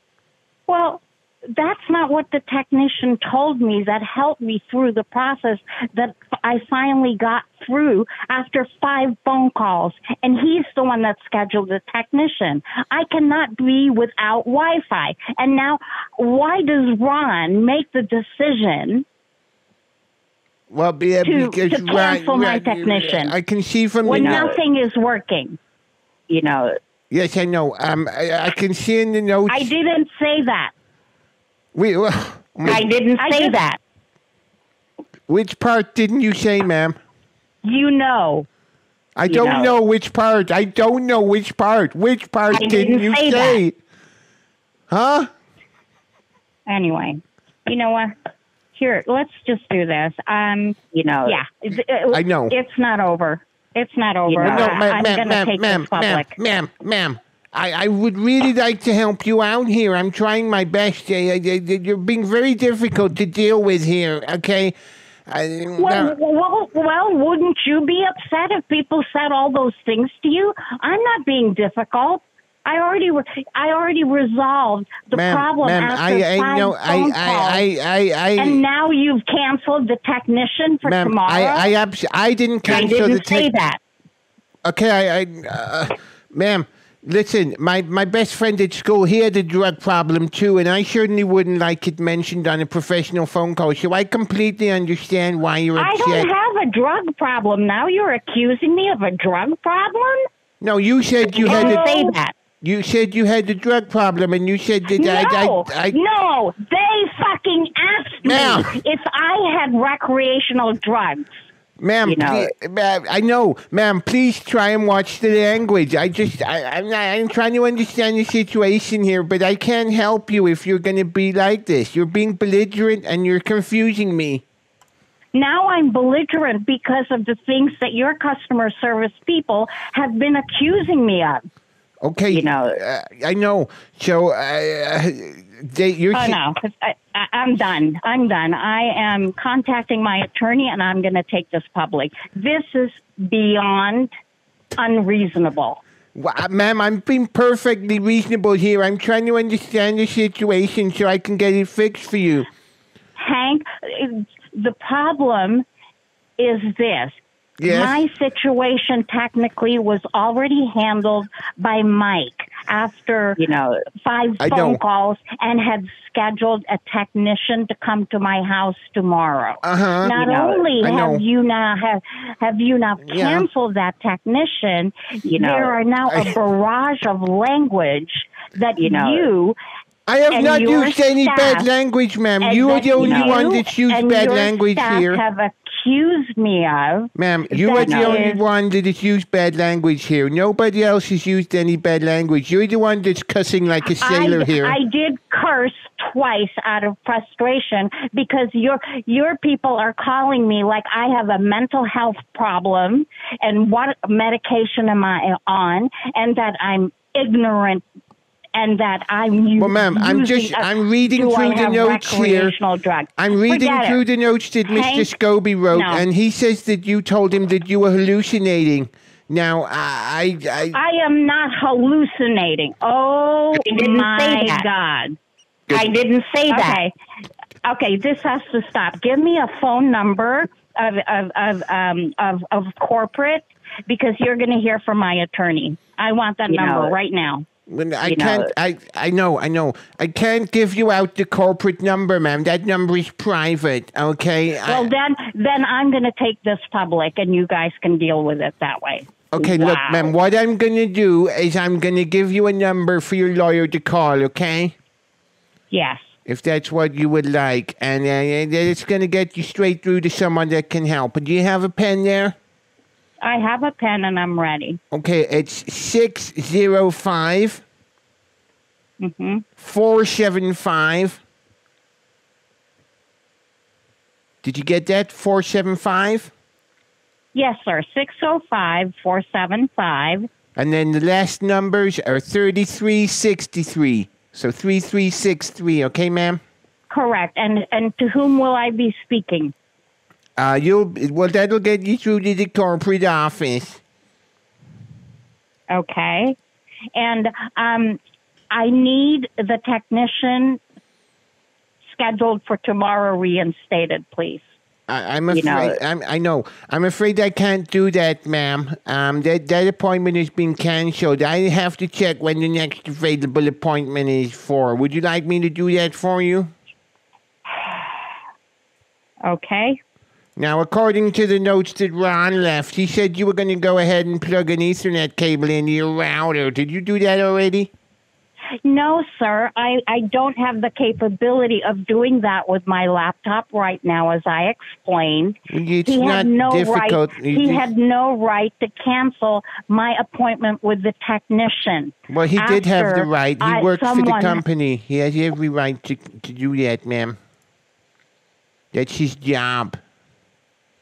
Well, that's not what the technician told me that helped me through the process that I finally got through after five phone calls. And he's the one that scheduled the technician. I cannot be without Wi Fi. And now, why does Ron make the decision? Well, yeah, To- because to cancel my technician. I can see from When nothing is working. You know, yes, I know. Um, I, I can see in the notes. I didn't say that. We, well, I didn't I say just- that. which part didn't you say, ma'am? You know. I don't know. know which part. I don't know which part. Which part I didn't, didn't you say say? Huh? Anyway, you know what? Here, let's just do this. Um, You know, yeah, it- it- I know. it's not over. It's not over. know- No, I- ma'am, I'm ma'am, going to ma'am, take ma'am, this public. ma'am, ma'am, ma'am. I, I would really like to help you out here. I'm trying my best. Uh, uh, uh, You're being very difficult to deal with here, okay? I, Well, now- well, well, wouldn't you be upset if people said all those things to you? I'm not being difficult. I already, re- I already resolved the ma'am, problem ma'am, after I, I five know, phone I, calls, I, I, I, I, and now you've canceled the technician for ma'am, tomorrow. I, I, I didn't cancel the didn't say tech- that. Okay, I, I uh, ma'am, listen, my, my best friend at school, he had a drug problem too, and I certainly wouldn't like it mentioned on a professional phone call, so I completely understand why you're I upset. don't have a drug problem. Now you're accusing me of a drug problem? no, you said you had didn't a, say that. You said you had a drug problem, and you said that No, I, I, I, no, they fucking asked me if I had recreational drugs. Ma'am, You know- ma'am, I know, ma'am. Please try and watch the language. I just, I, I'm not. I'm trying to understand the situation here, but I can't help you if you're going to be like this. You're being belligerent and you're confusing me. Now I'm belligerent because of the things that your customer service people have been accusing me of. Okay, You know- uh, I know. So, uh, uh, they, you're. Oh no, I, I, I'm done. I'm done. I am contacting my attorney, and I'm going to take this public. This is beyond unreasonable. Well, uh, ma'am, I'm being perfectly reasonable here. I'm trying to understand the situation so I can get it fixed for you. Hank, the problem is this. Yes. My situation technically was already handled by Mike after You know, five I phone know. calls and had scheduled a technician to come to my house tomorrow. Uh-huh. Not You know, only have you now have have you now Yeah. canceled that technician, You know, there are now a I- barrage of language that You know, you I have not used any bad language, ma'am. You are the only you one that's used bad language staff here. have accused me of Ma'am, you are the only one that has used bad language here. Nobody else has used any bad language. You're the one that's cussing like a sailor I, here. I did curse twice out of frustration because your your people are calling me like I have a mental health problem and what medication am I on and that I'm ignorant and that I'm u- Well, ma'am, I'm using just- a- I'm reading do I through the notes here. recreational drugs. I'm reading Forget through it. the notes that Mr. Scobie wrote, no. and he says that you told him that you were hallucinating. Now, I, I, I I am not hallucinating. Oh I didn't my say that. God. I didn't say that. Okay. Okay, this has to stop. Give me a phone number of of of um of, of corporate because you're going to hear from my attorney. I want that You number know- right now. When I You can't. I. I know. I know. I can't give you out the corporate number, ma'am. That number is private. Okay. I- Well, then then I'm going to take this public and you guys can deal with it that way. okay. Look, ma'am. What I'm gonna do is I'm gonna give you a number for your lawyer to call. Okay. Yes. If that's what you would like, and uh, it's gonna get you straight through to someone that can help. Do you have a pen there? I have a pen and I'm ready. Okay. It's six zero five mm-hmm. four seven five. Did you get that? Four seven five. Yes, sir. 605-475 And then the last numbers are 3363. So 3363, okay, ma'am? Correct. And and to whom will I be speaking? Uh, you'll, well, that'll get you through to the corporate office. Okay. And um, I need the technician scheduled for tomorrow reinstated, please. I, I'm You know- I'm, I know, I'm afraid I can't do that, ma'am. Um, that, that appointment has been canceled. I have to check when the next available appointment is for. Would you like me to do that for you? Okay. Now, according to the notes that Ron left, he said you were going to go ahead and plug an Ethernet cable into your router. Did you do that already? No, sir. I, I don't have the capability of doing that with my laptop right now, as I explained. It's he had no difficult. right. He had no right to cancel my appointment with the technician. Well, he did have the right. He I- works for the company. He has every right to, to do that, ma'am. That's his job.